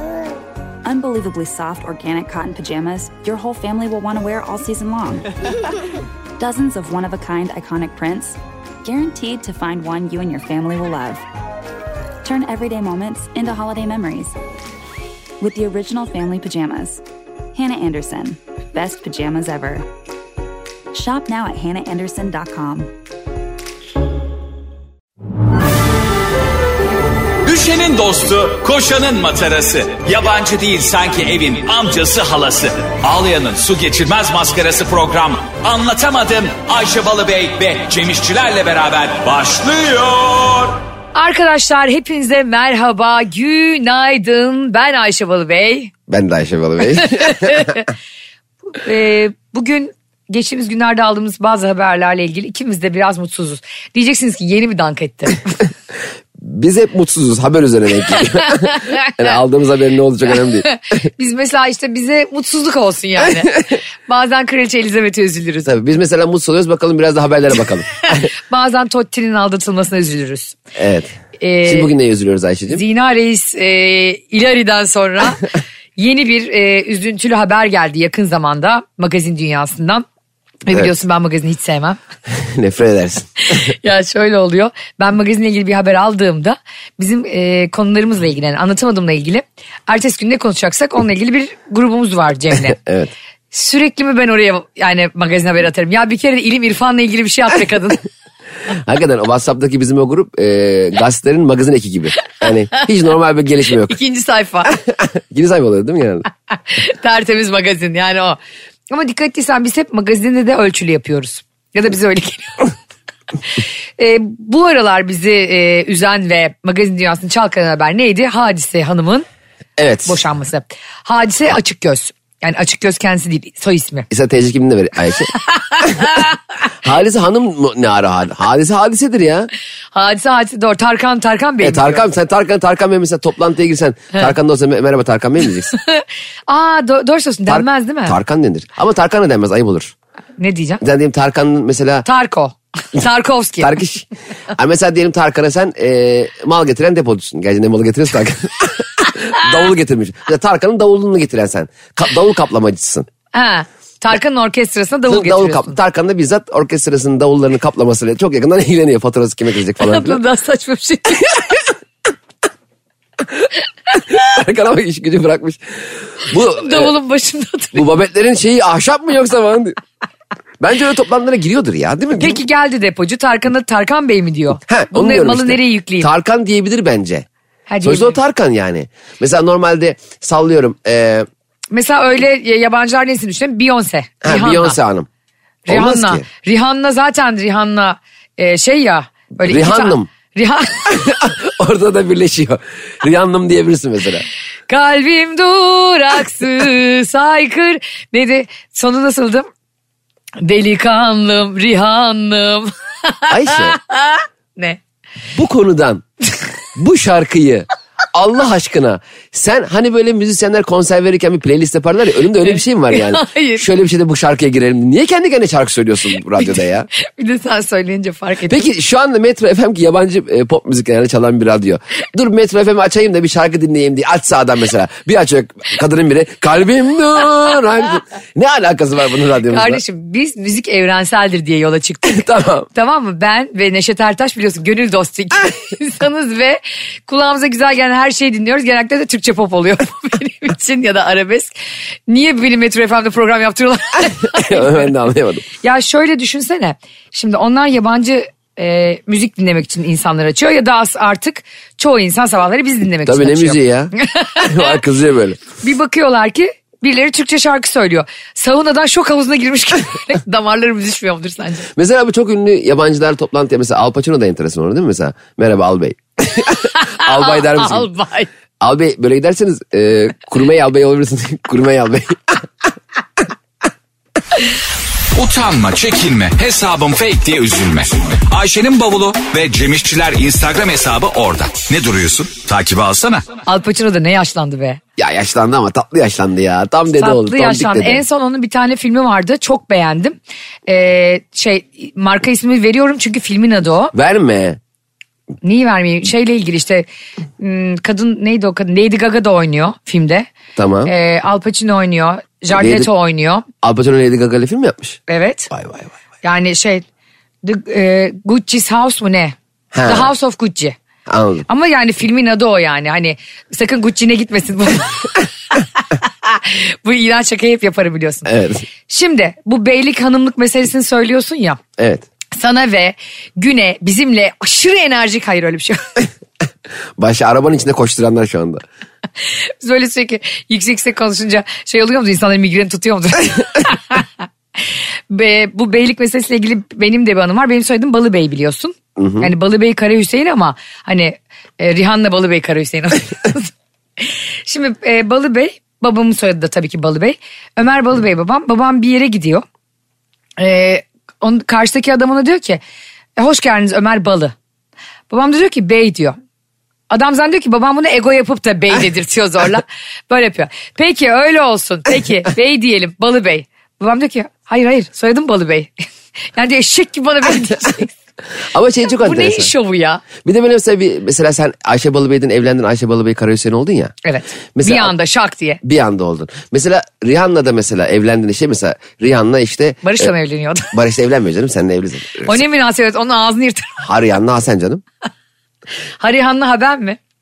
Unbelievably soft organic cotton pajamas your whole family will want to wear all season long. Dozens of one of a kind iconic prints, guaranteed to find one you and your family will love. Turn everyday moments into holiday memories with the original family pajamas. Hannah Anderson, best pajamas ever. Shop now at hannahanderson.com. Düşenin dostu, koşanın matarası. Yabancı değil sanki evin amcası halası. Ağlayanın su geçirmez maskarası program. Anlatamadım Ayşe Balıbey ve Cemişçilerle beraber başlıyor. Arkadaşlar hepinize merhaba, günaydın. Ben Ayşe Balıbey. Ben de Ayşe Balı Bey. Ee, bugün geçtiğimiz günlerde aldığımız bazı haberlerle ilgili ikimiz de biraz mutsuzuz. Diyeceksiniz ki yeni mi dank etti? Biz hep mutsuzuz haber üzerine denk geliyor. yani aldığımız haberin ne olacak önemli değil. Biz mesela işte bize mutsuzluk olsun yani. Bazen Kraliçe Elizabeth'e üzülürüz. Tabii biz mesela mutsuz oluyoruz bakalım biraz da haberlere bakalım. Bazen Totti'nin aldatılmasına üzülürüz. evet. Ee, Şimdi bugün ne üzülüyoruz Ayşe'ciğim? Zina Reis e, İlari'den sonra yeni bir e, üzüntülü haber geldi yakın zamanda magazin dünyasından. Ve Evet. biliyorsun ben magazini hiç sevmem. Nefret edersin. ya şöyle oluyor. Ben magazinle ilgili bir haber aldığımda bizim e, konularımızla ilgili yani anlatamadığımla ilgili ertesi gün ne konuşacaksak onunla ilgili bir grubumuz var Cem'le. Evet. Sürekli mi ben oraya yani magazin haberi atarım? Ya bir kere de ilim irfanla ilgili bir şey at be kadın. Hakikaten o WhatsApp'taki bizim o grup e, gazetelerin magazin eki gibi. Yani hiç normal bir gelişme yok. İkinci sayfa. Yeni sayfa oluyor değil mi genelde? Tertemiz magazin yani o. Ama dikkat ettiysen biz hep magazinde de ölçülü yapıyoruz. Ya da bize öyle geliyor. E, bu aralar bizi e, üzen ve magazin dünyasını çalkalan haber neydi? Hadise Hanım'ın Evet. boşanması. Hadise açık göz. Yani açık göz kendisi değil soy ismi. İsa teyze kimini de ver Ayşe? Halise hanım mı ne ara hadise? Hadise hadisedir ya. Hadise hadise doğru. Tarkan Tarkan Bey. E, mi Tarkan sen Tarkan Tarkan Bey mesela toplantıya girsen Tarkan da olsa "Me- merhaba Tarkan Bey mi diyeceksin? diyor? Aa do- doğru söylüyorsun Tar- denmez değil mi? Tarkan denir. Ama Tarkan'a denmez ayıp olur. ne diyeceğim? Sen diyelim Tarkan'ın mesela Tarko. Tarkovski. Tarkiş. Ha, mesela diyelim Tarkan'a sen e, mal getiren depocusun. Gerçi ne malı getiriyorsun Tarkan? Davulu getirmiş. Mesela Tarkan'ın davulunu getiren sen. Ka- davul kaplamacısın. ha, Tarkan'ın orkestrasına davul davul getiriyorsun. kap Tarkan da bizzat orkestrasının davullarını kaplamasıyla çok yakından eğleniyor. Faturası kime gelecek falan filan. Bu daha saçma bir şey. Tarkan ama iş gücü bırakmış. Bu, e, Davulun başında duruyor. bu babetlerin şeyi ahşap mı yoksa falan diyor. Bence öyle toplantılara giriyordur ya değil mi? Peki geldi depocu Tarkan'a Tarkan Bey mi diyor? Ha, onu Bunları diyorum malı işte. nereye yükleyeyim? Tarkan diyebilir bence. Ha, Sonuçta o diyebilir. Tarkan yani. Mesela normalde sallıyorum. E, Mesela öyle e, yabancılar nesini düşünelim? Beyoncé. ha, Rihanna. Beyoncé Hanım. Olmaz Rihanna. ki. Rihanna zaten Rihanna e, şey ya. Böyle iki Rihanna'm. tane- Rihan Orada da birleşiyor. Rihanna'm diyebilirsin mesela. Kalbim duraksız haykır. Neydi? Sonu nasıldı? Delikanlım, Rihannım. Ayşe ne? bu konudan bu şarkıyı Allah aşkına sen hani böyle müzisyenler konser verirken bir playlist yaparlar ya önünde öyle bir şey mi var yani? Hayır. Şöyle bir şeyde bu şarkıya girelim. Niye kendi kendine şarkı söylüyorsun bu radyoda ya? Bir de sen söyleyince fark ettim. Peki şu anda Metro FM ki yabancı e, pop müzik yani çalan bir radyo. Dur Metro FM'i açayım da bir şarkı dinleyeyim diye açsa adam mesela. Bir açıyor kadının biri kalbim dur. ne alakası var bunun radyomuzla? Kardeşim biz müzik evrenseldir diye yola çıktık. Tamam. Tamam mı? Ben ve Neşet Ertaş biliyorsun gönül dostu iki insanız ve kulağımıza güzel gelen her şeyi dinliyoruz. Genellikle de Türkçe pop oluyor benim için ya da arabesk. Niye benim Metro FM'de program yaptırıyorlar? ben de anlayamadım. ya şöyle düşünsene. Şimdi onlar yabancı e, müzik dinlemek için insanlar açıyor ya da as- artık çoğu insan sabahları biz dinlemek Tabii için ne açıyor. müziği ya. Var kızıyor böyle. Bir bakıyorlar ki birileri Türkçe şarkı söylüyor. Saunadan şok havuzuna girmiş gibi damarlarımız düşmüyor mudur sence? Mesela bu çok ünlü yabancılar toplantıya mesela Al Pacino da enteresan orada değil mi mesela? Merhaba Albay. Albay der misin? Albay. Albay böyle giderseniz e, kurumay albay olabilirsiniz. kurumay albay. Utanma, çekinme, hesabım fake diye üzülme. Ayşe'nin bavulu ve Cemişçiler Instagram hesabı orada. Ne duruyorsun? Takibi alsana. Al Pacino da ne yaşlandı be. ya yaşlandı ama tatlı yaşlandı ya. E, Tam dede oldu. Tatlı tontik yaşlandı. dede. En son onun bir tane filmi vardı. Çok beğendim. Ee, şey marka ismi veriyorum çünkü filmin adı o. Verme. Neyi vermeyeyim? Şeyle ilgili işte hmm, kadın neydi o kadın? Lady Gaga da oynuyor filmde. Tamam. Ee, Al Pacino oynuyor. Jared Lady- Leto oynuyor. Al Pacino Lady Gaga ile film mi yapmış? Evet. Vay vay vay. Yani şey The e, Gucci's House mu ne? Ha. The House of Gucci. Anladım. Ama yani filmin adı o yani. Hani sakın Gucci'ne gitmesin. bu. bu iğrenç şakayı hep yaparım biliyorsun. Evet. Şimdi bu beylik hanımlık meselesini söylüyorsun ya. Evet. Sana ve güne bizimle aşırı enerjik hayır öyle bir şey. yok. Başka arabanın içinde koşturanlar şu anda. Biz böyle sürekli yüksek yüksek konuşunca şey oluyor mu? İnsanların migreni tutuyor mu? Be, bu beylik meselesiyle ilgili benim de bir anım var. Benim soyadım Balı Bey biliyorsun. Yani Balı Bey Kara Hüseyin ama hani e, Rihanna Balı Bey Kara Hüseyin. Şimdi e, Balı Bey babamın soyadı da tabii ki Balı Bey. Ömer Balı Bey babam. Babam bir yere gidiyor. E, onun, karşıdaki adam ona diyor ki "E, hoş geldiniz Ömer Balı. Babam da diyor ki bey diyor. Adam zannediyor ki babam bunu ego yapıp da bey dedirtiyor zorla. Böyle yapıyor. Peki öyle olsun. Peki bey diyelim balı bey. Babam diyor ki hayır hayır soyadım balı bey. yani diyor eşek gibi bana bey diyeceksin. Ama şey çok Bu neyin enteresan. şovu ya? Bir de böyle mesela, bir, mesela sen Ayşe Balıbey'den evlendin Ayşe Balıbey Karahüseyin oldun ya. Evet. Mesela- bir anda şak diye. Bir anda oldun. Mesela Rihanna da mesela evlendin şey mesela Rihanna işte. Barış'la e, mı evleniyordu? Barış'la evlenmiyor canım seninle evlisin. O ne münasebet onun ağzını yırtar. Ha Rihanna Hasan canım. Harihan'la haber mi?